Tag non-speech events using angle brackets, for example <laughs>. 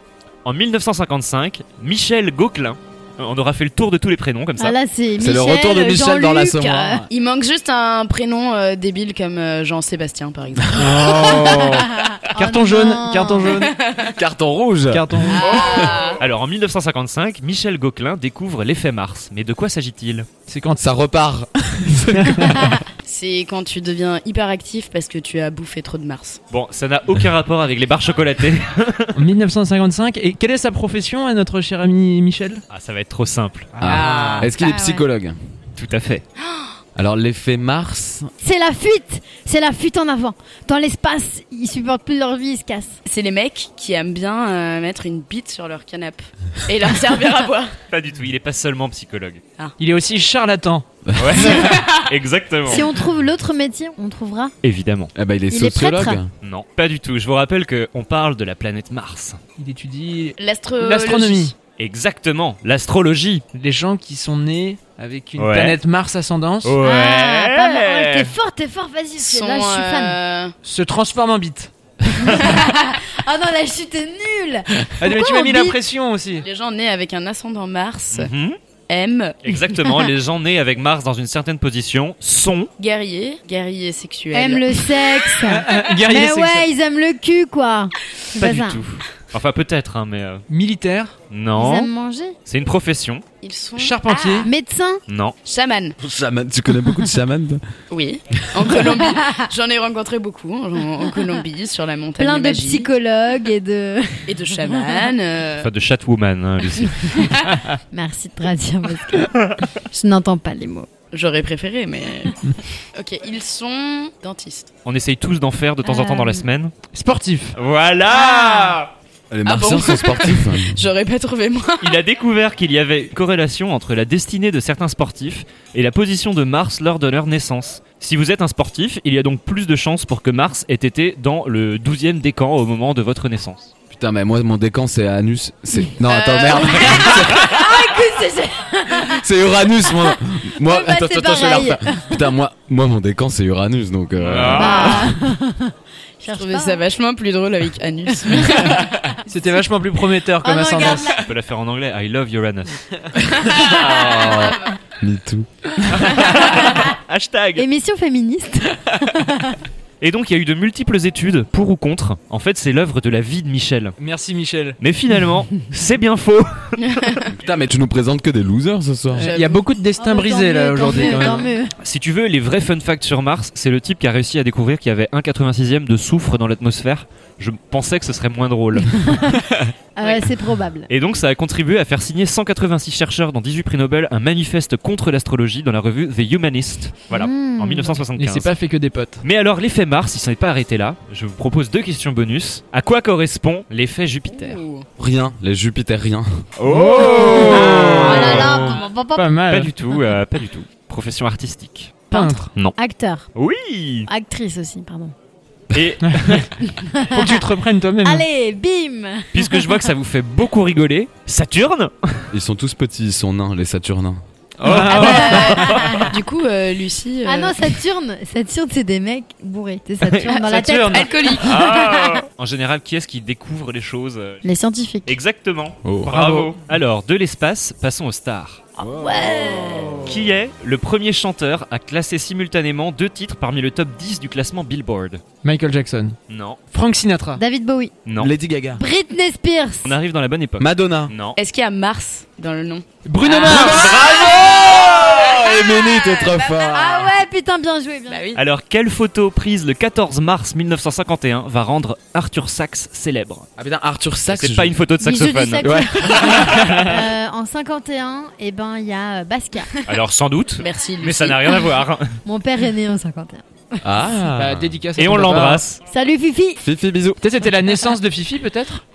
En 1955, Michel Gauquelin. On aura fait le tour de tous les prénoms comme ça. Ah, là, c'est C'est le retour de Michel dans Jean-Luc, euh, l'assommoir. Il manque juste un prénom euh, débile comme euh, Jean-Sébastien par exemple. <laughs> carton Oh non. jaune, carton jaune, <laughs> Carton rouge. carton jaune. Alors, en 1955, Michel Gauquelin découvre l'effet Mars. Mais de quoi s'agit-il C'est quand Ça repart. C'est quand tu deviens hyperactif parce que tu as bouffé trop de Mars. Bon, ça n'a aucun rapport avec les barres chocolatées. <laughs> En 1955. Et quelle est sa profession à notre cher ami Michel Ah, ça va être trop simple. Ah. Est-ce qu'il Ah est ouais. psychologue Tout à fait. Alors, l'effet Mars. C'est la fuite, c'est la fuite en avant. Dans l'espace, ils supportent plus leur vie, ils se cassent. C'est les mecs qui aiment bien euh, mettre une bite sur leur canapé et <laughs> leur servir à boire. Pas du tout, il est pas seulement <laughs> psychologue. Il est aussi charlatan. Ouais, <laughs> exactement. Si on trouve l'autre métier, on trouvera. Évidemment. Eh ben, il est Il est sociologue. prêtre. Non, pas du tout. Je vous rappelle qu'on parle de la planète Mars. Il étudie Euh, L'astro- l'astronomie. Exactement, l'astrologie. Les gens qui sont nés avec une Ouais. planète Mars ascendance Oh. Ah, pas mal. Ouais, T'es fort, t'es fort, vas-y. c'est- sont, Là, je suis fan. euh, se transforment en bite. euh, Ah non, la chute est nulle. Ah, mais tu Pourquoi m'as en mis la bite pression aussi. Les gens nés avec un ascendant Mars Mm. Mhm. aiment Exactement, les gens nés avec Mars dans une certaine position sont. guerrier, guerrier sexuel. Aiment le <laughs> sexe. Guerrier Mais sexuel. ouais, ils aiment le cul, quoi. C'est Pas du ça. tout. Enfin, peut-être, hein, mais. euh, Militaire, Ils non. Ah. aiment manger. C'est une profession. Ils sont charpentier. Médecin. Non. chamans. Chaman, tu connais beaucoup de chamans toi Oui, en Colombie. <laughs> J'en ai rencontré beaucoup en, en Colombie, sur la montagne Plein de magique. psychologues <laughs> et de. et de chamans. euh, Enfin, de Chatwoman, <laughs> hein, Lucie. Merci de traduire parce que je n'entends pas <laughs> les mots. J'aurais préféré, mais. ok, ils sont dentistes. On essaye tous d'en faire de temps en temps dans la Euh. semaine. Sportif. Voilà Les martiens bon sont sportifs. J'aurais pas trouvé moi. Il a découvert qu'il y avait une corrélation entre la destinée de certains sportifs et la position de Mars lors de leur naissance. Si vous êtes un sportif, il y a donc plus de chances pour que Mars ait été dans le 12e décan au moment de votre naissance. Putain, mais moi, mon décan, c'est Anus. C'est... Non, attends, Euh, merde. Écoute, c'est- C'est Uranus, <laughs> moi. Moi, Ouais, bah, attends, c'est attends, attends, je vais la pareil. refaire. Putain, moi, moi, mon décan, c'est Uranus, donc. euh, Ah. Bah, <laughs> Je cherche trouvais pas, ça hein. vachement plus drôle avec Anus. <laughs> <laughs> C'était vachement plus prometteur Ah comme non, regarde ascendance. là. On peut la faire en anglais. I love Uranus. Me too. Hashtag. Émission féministe. Et, Et donc il y a eu de multiples études pour ou contre. En fait, c'est l'œuvre de la vie de Michel. Merci Michel. Mais finalement, c'est bien faux. Putain, mais tu nous présentes que des losers ce soir. Il y a beaucoup de Ah, bah, destins brisés là aujourd'hui quand même. Si tu veux, les vrais fun facts sur Mars, c'est le type qui a réussi à découvrir qu'il y avait 1,86e de soufre dans l'atmosphère. Je pensais que ce serait moins drôle. Ah c'est probable. Et donc ça a contribué à faire signer 186 chercheurs dans 18 prix Nobel un manifeste contre l'astrologie dans la revue The Humanist. Voilà, Hmm. en Il 1975. s'est pas fait que des potes. Mais alors l'effet Mars, il s'en est pas arrêté là. Je vous propose deux questions bonus. À quoi correspond l'effet Jupiter Ouh. Rien, les Jupitériens. Oh Oh là là, pom, pom, pom, pom. Pas Pas mal. du tout, euh, pas du tout. Profession artistique. Peintre. Acteur. Oui Actrice aussi, pardon. Et Faut que tu te reprennes toi-même. Allez, bim puisque je vois que ça vous fait beaucoup rigoler, Saturne Ils sont tous petits, ils sont nains, les Saturnins. Oh, <laughs> ah, bah, euh, <laughs> Du coup, euh, Lucie. euh, ah non, Saturne Saturne, c'est des mecs bourrés. C'est <laughs> Saturne dans la tête. Saturne. alcoolique. Ah. En général, qui est-ce qui découvre les choses Les scientifiques. Exactement. Oh. Bravo. Alors, de l'espace, passons aux stars. Qui est le premier chanteur à classer simultanément deux titres parmi le top 10 du classement Billboard Michael Jackson. Non. Frank Sinatra. David Bowie. Non. Lady Gaga. Britney Spears. On arrive dans la bonne époque. Madonna. Non. Est-ce qu'il y a Mars dans le nom Bruno Ah. Mars. Eh, Ménie, t'es trop fort. Ah ouais, putain, bien joué. Bien. joué. bah oui. Alors, quelle photo prise le 14 mars 1951 va rendre Arthur Sachs célèbre Ah putain, Arthur Sachs. C'est pas une photo de Il joue du saxophone. saxophone. <laughs> Euh, en 51, eh ben, il y a euh, Basquiat. Alors, sans doute. Merci, Lucie. Mais ça n'a rien à voir. Mon père est né en 51. Ah. Bah, dédicace à Et ton on papa. l'embrasse. Salut Fifi Fifi, bisous. Peut-être c'était la naissance de Fifi, peut-être